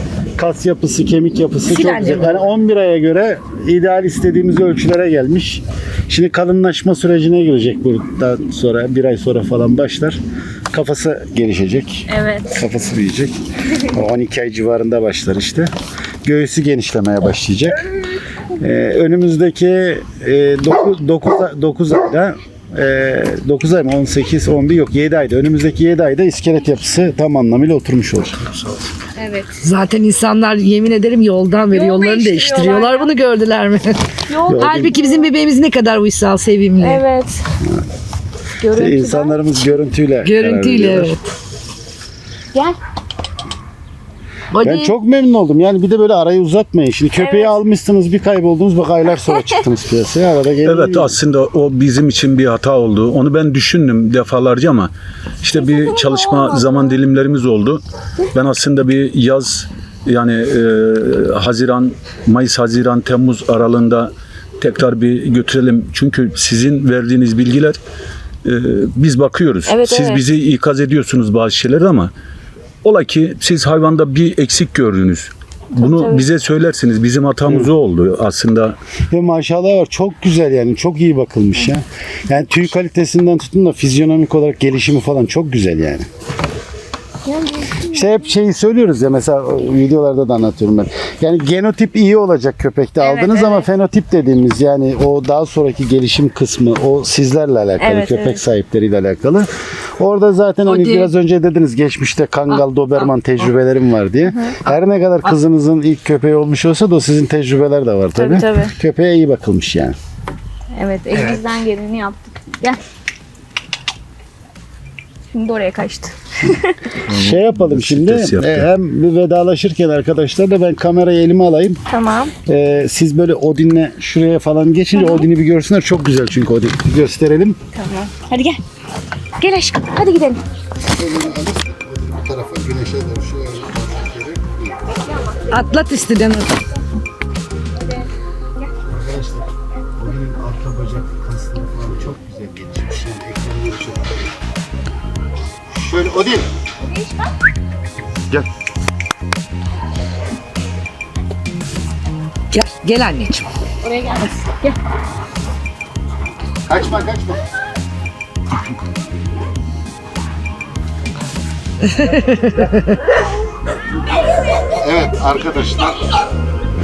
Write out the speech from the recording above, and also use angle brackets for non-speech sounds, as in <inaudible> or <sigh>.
Kas yapısı, kemik yapısı Sil çok güzel. Yani 11 aya göre ideal istediğimiz ölçülere gelmiş. Şimdi kalınlaşma sürecine girecek burada sonra bir ay sonra falan başlar. Kafası gelişecek. Evet. Kafası büyüyecek. O 12 ay civarında başlar işte. Göğsü genişlemeye başlayacak. Ee, önümüzdeki e, 9, 9, 9 ayda e, 9 ay mı 18 11 yok 7 ayda önümüzdeki 7 ayda iskelet yapısı tam anlamıyla oturmuş olacak. Evet. Zaten insanlar yemin ederim yoldan beri Yol yollarını değiştiriyorlar değiştiriyorlar. ya. Bunu gördüler mi? Yol. Halbuki bizim bebeğimiz ne kadar uysal, sevimli. Evet. Görüntüden. İnsanlarımız görüntüyle karar Görüntüyle veriyorlar. evet. Gel. Odin, Ben çok memnun oldum. Yani bir de böyle arayı uzatmayın. Şimdi köpeği Evet. almışsınız bir kayboldunuz bak aylar sonra <laughs> çıktınız piyasaya. Arada gelin. Evet aslında o bizim için bir hata oldu. Onu ben düşündüm defalarca ama işte bir çalışma zaman dilimlerimiz oldu. Ben aslında bir yaz yani e, Haziran, Mayıs, Haziran, Temmuz aralığında tekrar bir götürelim. Çünkü sizin verdiğiniz bilgiler e, biz bakıyoruz. Evet, Siz evet. bizi ikaz ediyorsunuz bazı şeyleri ama ola ki siz hayvanda bir eksik gördünüz. Bunu tabii. bize söylersiniz. Bizim hatamız o oldu aslında. Ve maşallah var. Çok güzel yani. Çok iyi bakılmış ya. Yani tüy kalitesinden tutun da fizyonomik olarak gelişimi falan çok güzel yani. İşte hep şeyi söylüyoruz ya mesela videolarda da anlatıyorum ben. Yani genotip iyi olacak köpekte Evet, aldınız ama evet. fenotip dediğimiz yani o daha sonraki gelişim kısmı o sizlerle alakalı Evet, köpek evet. sahipleriyle alakalı. Orada zaten hani değil. biraz önce dediniz geçmişte Kangal Doberman tecrübelerim var diye. Her ne kadar kızınızın ilk köpeği olmuş olsa da o sizin tecrübeler de var tabii. Tabii, tabii. Köpeğe iyi bakılmış yani. Evet elimizden geleni yaptık. Gel. Şimdi oraya kaçtı. <laughs> Şey yapalım şimdi. Stres yaptı. e, hem bir vedalaşırken arkadaşlar da ben kamerayı elime alayım. Tamam. E, siz böyle Odin'le şuraya falan geçince Odin'i bir görsünler. Çok güzel çünkü Odin. Bir gösterelim. Tamam. Hadi gel. Gel aşkım. Hadi gidelim. Bu tarafa güneşe doğru şöyle atlat Şöyle Odin. Gel. Gel, gel anneciğim. Oraya gel. Gel. Kaçma kaçma. evet arkadaşlar.